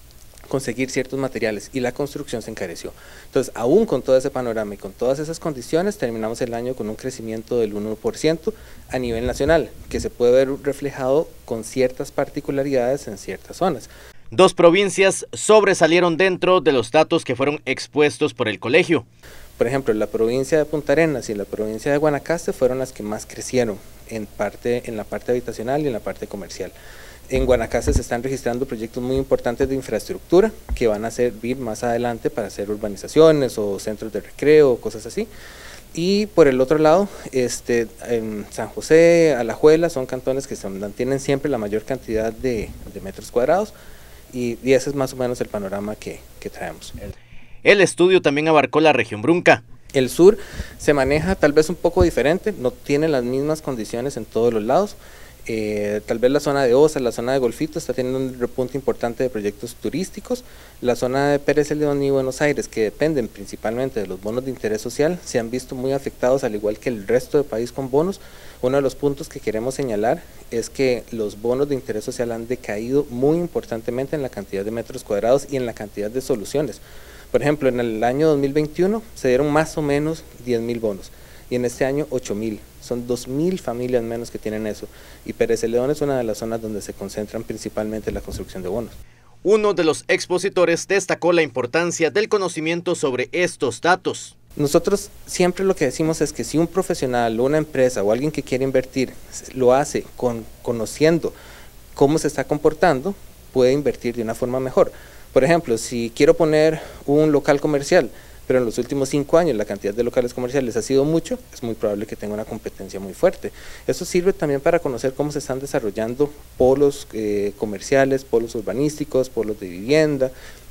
conseguir ciertos materiales y la construcción se encareció. Entonces, aún con todo ese panorama y con todas esas condiciones, terminamos el año con un crecimiento del 1% a nivel nacional, que se puede ver reflejado con ciertas particularidades en ciertas zonas. Dos provincias sobresalieron dentro de los datos que fueron expuestos por el colegio. Por ejemplo, la provincia de Punta Arenas y la provincia de Guanacaste fueron las que más crecieron en, parte, en la parte habitacional y en la parte comercial. En Guanacaste se están registrando proyectos muy importantes de infraestructura que van a servir más adelante para hacer urbanizaciones o centros de recreo o cosas así. Y por el otro lado, este, San José, Alajuela son cantones que se siempre la mayor cantidad de, metros cuadrados y, ese es más o menos el panorama que traemos. El estudio también abarcó la región Brunca. El sur se maneja tal vez un poco diferente, no tiene las mismas condiciones en todos los lados. Eh, tal vez la zona de Osa, la zona de Golfito está teniendo un repunte importante de proyectos turísticos. La zona de Pérez León y Buenos Aires, que dependen principalmente de los bonos de interés social, se han visto muy afectados al igual que el resto del país con bonos. Uno de los puntos que queremos señalar es que los bonos de interés social han decaído muy importantemente en la cantidad de metros cuadrados y en la cantidad de soluciones. Por ejemplo, en el año 2021 se dieron más o menos 10 mil bonos y en este año 8 mil. Son 2 mil familias menos que tienen eso. Y Pérez León es una de las zonas donde se concentran principalmente la construcción de bonos. Uno de los expositores destacó la importancia del conocimiento sobre estos datos. Nosotros siempre lo que decimos es que si un profesional, una empresa o alguien que quiere invertir lo hace con, conociendo cómo se está comportando, puede invertir de una forma mejor. Por ejemplo, si quiero poner un local comercial, pero en los últimos cinco años la cantidad de locales comerciales ha sido mucho, es muy probable que tenga una competencia muy fuerte. Eso sirve también para conocer cómo se están desarrollando polos eh, comerciales, polos urbanísticos, polos de vivienda.